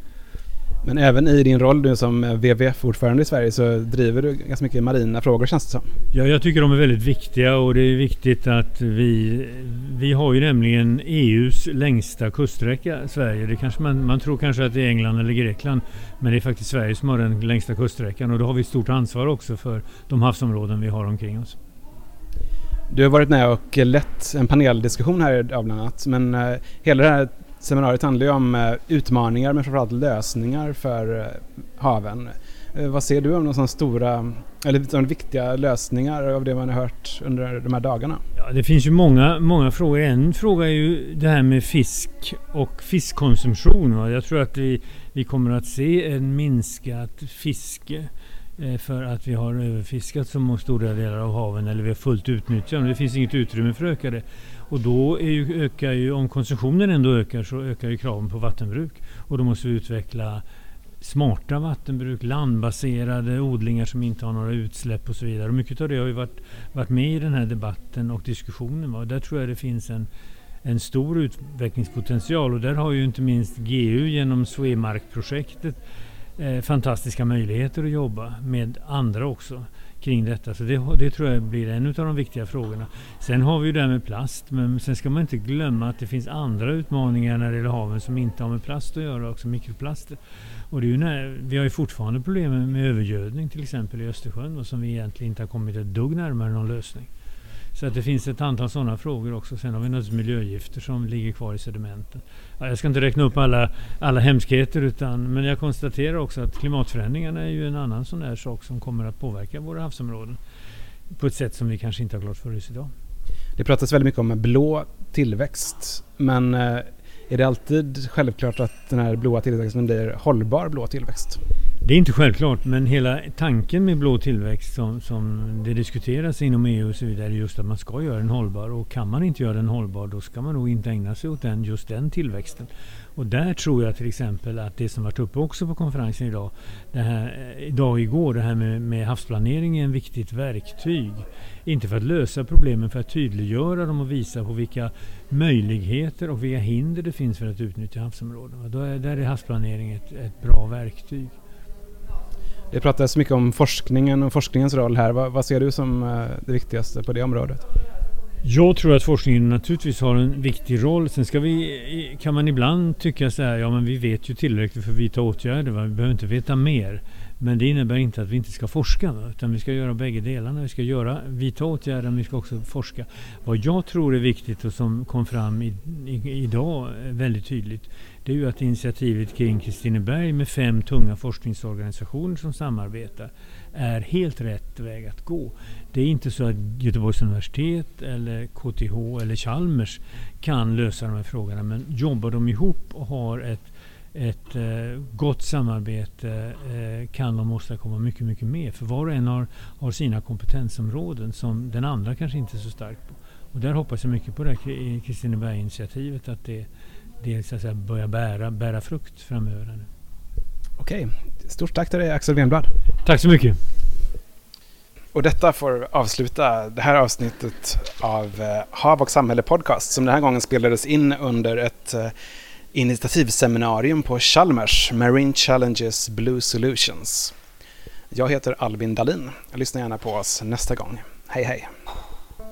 Men även i din roll nu som WWF-ordförande i Sverige så driver du ganska mycket marina frågor känns det som. Ja, jag tycker de är väldigt viktiga och det är viktigt att vi... Vi har ju nämligen EUs längsta kuststräcka, Sverige. Det kanske man, man tror kanske att det är England eller Grekland. Men det är faktiskt Sverige som har den längsta kuststräckan och då har vi ett stort ansvar också för de havsområden vi har omkring oss. Du har varit med och lett en paneldiskussion här idag bland annat. Men eh, hela det här seminariet handlar ju om eh, utmaningar men framförallt lösningar för eh, haven. vad ser du om de stora, eller de viktiga lösningar av det man har hört under de här dagarna? Ja, det finns ju många, många frågor. En fråga är ju det här med fisk och fiskkonsumtion. Jag tror att vi, vi kommer att se en minskat fiske Eh, för att vi har överfiskat så stora delar av haven eller vi har fullt utnyttjat Det finns inget utrymme för att öka det. Och då är ju, ökar ju, om konsumtionen ändå ökar så ökar ju kraven på vattenbruk. Och då måste vi utveckla smarta vattenbruk, landbaserade odlingar som inte har några utsläpp och så vidare. Och mycket av det har ju varit, varit med i den här debatten och diskussionen. Och där tror jag det finns en, en stor utvecklingspotential och där har ju inte minst GU genom Swemark-projektet eh, fantastiska möjligheter att jobba med andra också kring detta. Så det, det, tror jag blir en av de viktiga frågorna. Sen har vi ju det här med plast, men sen ska man inte glömma att det finns andra utmaningar när det gäller haven som inte har med plast att göra, också mikroplaster. Och det är ju när, vi har ju fortfarande problem med övergödning till exempel i Östersjön och som vi egentligen inte har kommit ett dugg närmare någon lösning. Så att det finns ett antal sådana frågor också. Sen har vi naturligtvis miljögifter som ligger kvar i sedimenten. Ja, jag ska inte räkna upp alla, alla hemskheter utan, men jag konstaterar också att klimatförändringarna är ju en annan sån där sak som kommer att påverka våra havsområden på ett sätt som vi kanske inte har klart för oss idag. Det pratas väldigt mycket om blå tillväxt. Men eh, är det alltid självklart att den här blåa tillväxten blir hållbar blå tillväxt? Det är inte självklart, men hela tanken med blå tillväxt som, som det diskuteras inom EU och så vidare är just att man ska göra den hållbar. Och kan man inte göra den hållbar då ska man nog inte ägna sig åt den, just den tillväxten. Och där tror jag till exempel att det som varit uppe också på konferensen idag, det här, eh, idag och igår, det här med, med havsplanering är ett viktigt verktyg. Inte för att lösa problemen, för att tydliggöra dem och visa på vilka möjligheter och vilka hinder det finns för att utnyttja havsområden. Då är, där är havsplanering ett, ett bra verktyg. Det pratas mycket om forskningen och forskningens roll här. Vad, vad ser du som eh, det viktigaste på det området? Jag tror att forskningen naturligtvis har en viktig roll. Sen ska vi, kan man ibland tycka så här, ja men vi vet ju tillräckligt för att vidta åtgärder, va? vi behöver inte veta mer. Men det innebär inte att vi inte ska forska, utan vi ska göra bägge delarna. Vi ska göra, vidta åtgärder, men vi ska också forska. Vad jag tror är viktigt och som kom fram i, i, idag eh, väldigt tydligt, det är ju att initiativet kring Kristineberg med fem tunga forskningsorganisationer som samarbetar är helt rätt väg att gå. Det är inte så att Göteborgs universitet eller KTH eller Chalmers kan lösa de här frågorna men jobbar de ihop och har ett, ett eh, gott samarbete eh, kan de åstadkomma mycket, mycket mer. För var och en har, har sina kompetensområden som den andra kanske inte är så stark på. Och där hoppas jag mycket på det här Kristineberg-initiativet att det, det så att säga, börjar bära, bära frukt framöver. Okej, stort tack till dig Axel Wenblad. Tack så mycket. Och detta får avsluta det här avsnittet av eh, Hav och samhälle podcast som den här gången spelades in under ett eh, initiativseminarium på Chalmers, Marine Challenges Blue Solutions. Jag heter Albin Dalin. Lyssna gärna på oss nästa gång. Hej hej!